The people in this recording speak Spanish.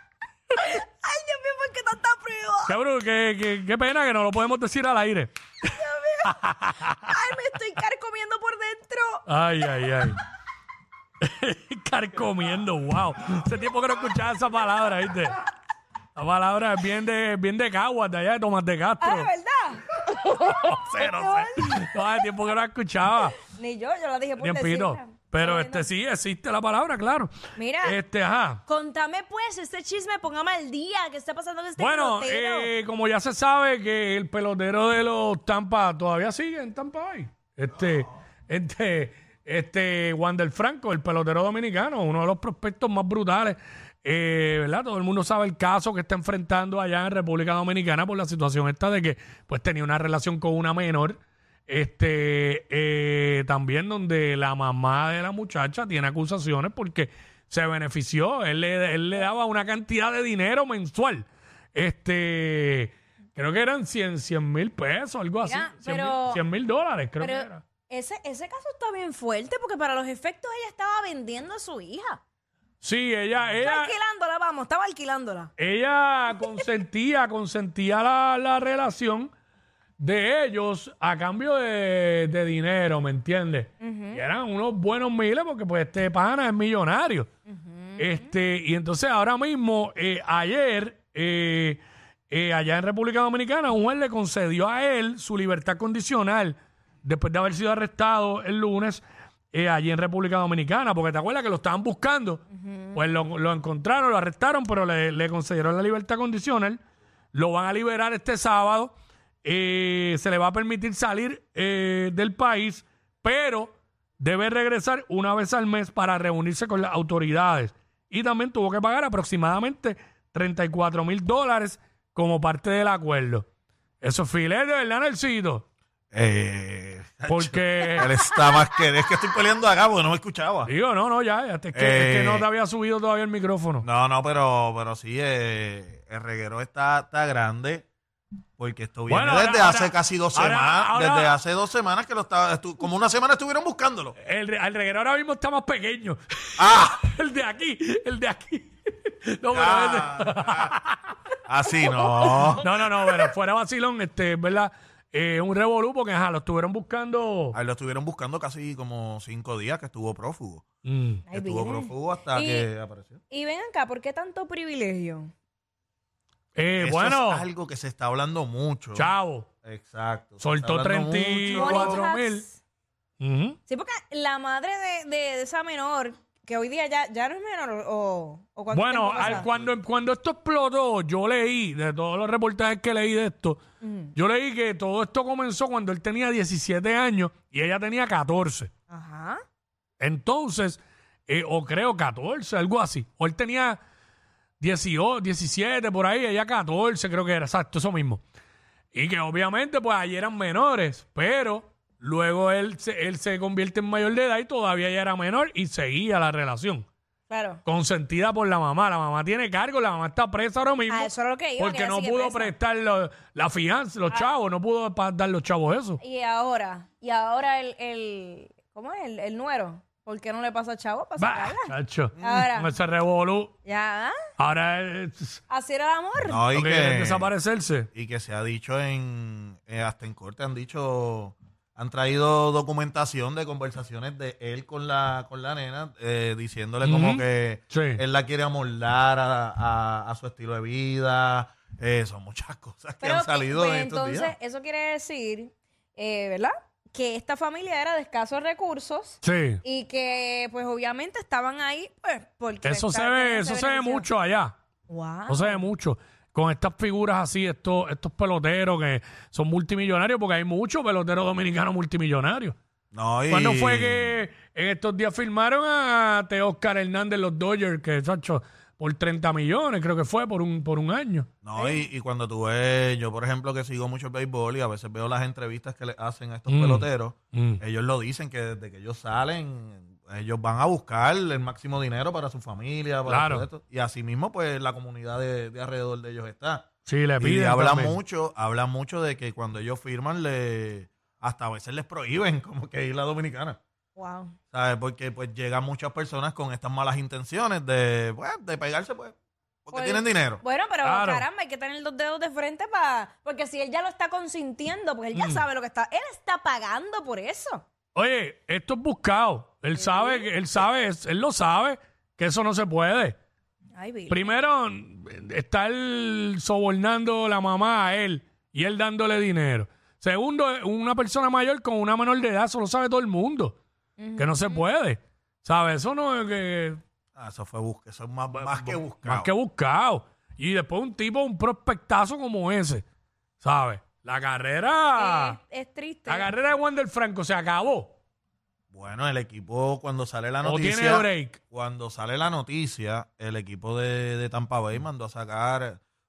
Ay, Dios mío, ¿por qué tanta prueba? Qué, bru- qué- qué- qué pena que no lo podemos decir al aire. Ay, me estoy carcomiendo por dentro. ¡Ay, ay, ay! Carcomiendo, wow. Hace tiempo que no escuchaba esa palabra, ¿viste? La palabra es bien de, bien de Caguas, de allá de Tomás de Castro. Ah, ¿verdad? No sé, no sé. No, hace tiempo que no la escuchaba. Ni yo, yo la dije por Tiempito. decirla. Pero Bueno, este sí existe la palabra, claro. Mira. Este, ajá. Contame, pues, este chisme, póngame al día. ¿Qué está pasando en este Bueno, pelotero? eh, como ya se sabe que el pelotero de los Tampa todavía sigue en Tampa Bay. Este, este, este, Wander Franco, el pelotero dominicano, uno de los prospectos más brutales. eh, ¿verdad? Todo el mundo sabe el caso que está enfrentando allá en República Dominicana por la situación esta de que pues tenía una relación con una menor. Este, eh, también donde la mamá de la muchacha tiene acusaciones porque se benefició, él le, él le daba una cantidad de dinero mensual. Este, creo que eran 100 mil pesos, algo así. Mira, 100 pero- mil dólares, creo que Pero era. ese, ese caso está bien fuerte porque para los efectos ella estaba vendiendo a su hija. Sí, ella, Estaba ella, alquilándola, vamos, estaba alquilándola. ella consentía, consentía la, la relación de ellos a cambio de, de dinero, ¿me entiendes? Y eran unos buenos miles porque pues este pana es millonario. Este, y entonces ahora mismo, eh, ayer, eh, eh, allá en República Dominicana, un juez le concedió a él su libertad condicional después de haber sido arrestado el lunes eh, allí en República Dominicana, porque te acuerdas que lo estaban buscando, pues lo, lo encontraron, lo arrestaron, pero le, le concedieron la libertad condicional, lo van a liberar este sábado, eh, se le va a permitir salir eh, del país, pero debe regresar una vez al mes para reunirse con las autoridades. Y también tuvo que pagar aproximadamente 34 mil dólares como parte del acuerdo. Eso es filete, ¿verdad, Nelsito? Eh, Porque, él está más que. Es que estoy peleando acá porque no me escuchaba. digo, no, no, ya, ya, es, que, Eh. es que no te había subido todavía el micrófono. No, no, pero, pero sí, eh, el reguero está, está grande. Porque esto viene Bueno, ahora- desde hace ahora- casi dos ahora- semanas. ahora- desde hace dos semanas que lo estaba. estu- como una semana estuvieron buscándolo. El, re- el reguero ahora mismo está más pequeño. ¡Ah! el de aquí, el de aquí. No, pero ese- ah, ah. Así no. no, no, no, pero fuera vacilón, este, ¿verdad? Eh, un revolú porque ajá, lo estuvieron buscando. Ahí lo estuvieron buscando casi como cinco días que estuvo prófugo. Mm. Ay, estuvo mira. prófugo hasta Y- que apareció. Y ven acá, ¿por qué tanto privilegio? Eh, Eso bueno, Es algo que se está hablando mucho. chavo. Exacto. se Soltó está hablando 34. mucho. Cuatro Money mil. tax. Ujú. Sí, porque la madre de, de- de esa menor, que hoy día ya, ya no es menor, o, o cuánto Bueno, tiempo pasa? al- cuando, cuando esto explotó, yo leí, de todos los reportajes que leí de esto, Ujú. yo leí que todo esto comenzó cuando él tenía 17 años y ella tenía 14. Ajá. Entonces, eh, o creo 14, algo así. O él tenía 18, 17 por ahí, ella 14, creo que era, exacto, eso mismo. Y que obviamente, pues allí eran menores, pero luego él se, él se convierte en mayor de edad y todavía ella era menor y seguía la relación. Claro. consentida por la mamá. La mamá tiene cargo, la mamá está presa ahora mismo. A Ah, eso era lo que iba. que porque ella no sigue pudo presa. Ah. prestar lo- la fianza, los chavos, no pudo pa- dar los chavos eso. Y ahora, y ahora el, el ¿cómo es? El, el nuero. ¿Por qué no le pasa a Chavo para Bah, sacarla? chacho. Ahora. Con ese revolú. Ya, Ahora es, así era el amor. No, lo que y quieren es que- desaparecerse. y que se ha dicho en eh, hasta en corte han dicho han traído documentación de conversaciones de él con la con la nena eh, diciéndole como Ujú. que Sí. él la quiere amoldar a, a- a su estilo de vida Eh, son muchas cosas que han que- salido pues, en estos entonces, días eso quiere decir, eh, ¿verdad? Que esta familia era de escasos recursos Sí. y que, pues, obviamente estaban ahí, pues, porque... Eso se estaban- ve, tenían eso ese se ve beneficio. mucho allá. Wow. No se ve mucho. Con estas figuras así, estos, estos peloteros que son multimillonarios, porque hay muchos peloteros dominicanos multimillonarios. No, y- ¿Cuándo fue que en estos días firmaron a T. Oscar Hernández los Dodgers, que chacho, por 30 millones, creo que fue, por un, por un año? No, y, y cuando tú ves, yo por ejemplo que sigo mucho el béisbol y a veces veo las entrevistas que le hacen a estos Mm. peloteros, Mm. ellos lo dicen que desde que ellos salen, ellos van a buscar el máximo dinero para su familia, para Claro. todo esto. Y así mismo, pues la comunidad de, de alrededor de ellos está. Sí, le Y piden. habla también. mucho, habla mucho de que cuando ellos firman, le, hasta a veces les prohíben como que ir a la dominicana. Wow. ¿Sabes? Porque pues llegan muchas personas con estas malas intenciones de, pues, de pegarse, pues, porque Pues- tienen dinero. Bueno, pero Claro. caramba, hay que tener los dedos de frente para. Porque si él ya lo está consintiendo, porque él Mm. ya sabe lo que está. Él está pagando por eso. Oye, esto es buscado. Él sabe, que- él sabe, es- él lo sabe, que eso no se puede. Ay, vi. Primero, estar sobornando la mamá a él y él dándole dinero. Segundo, una persona mayor con una menor de edad, eso lo sabe todo el mundo. Que no se puede. ¿Sabes? Eso no es que. Ah, eso fue busque, eso es más, más que buscar. Pues, Más que buscado. Y después un tipo, un prospectazo como ese. ¿Sabes? La carrera. Eh, es, es triste. la carrera de Wander Franco se acabó. Bueno, el equipo cuando sale la O noticia. tiene break. Cuando sale la noticia, el equipo de, de Tampa Bay mandó a sacar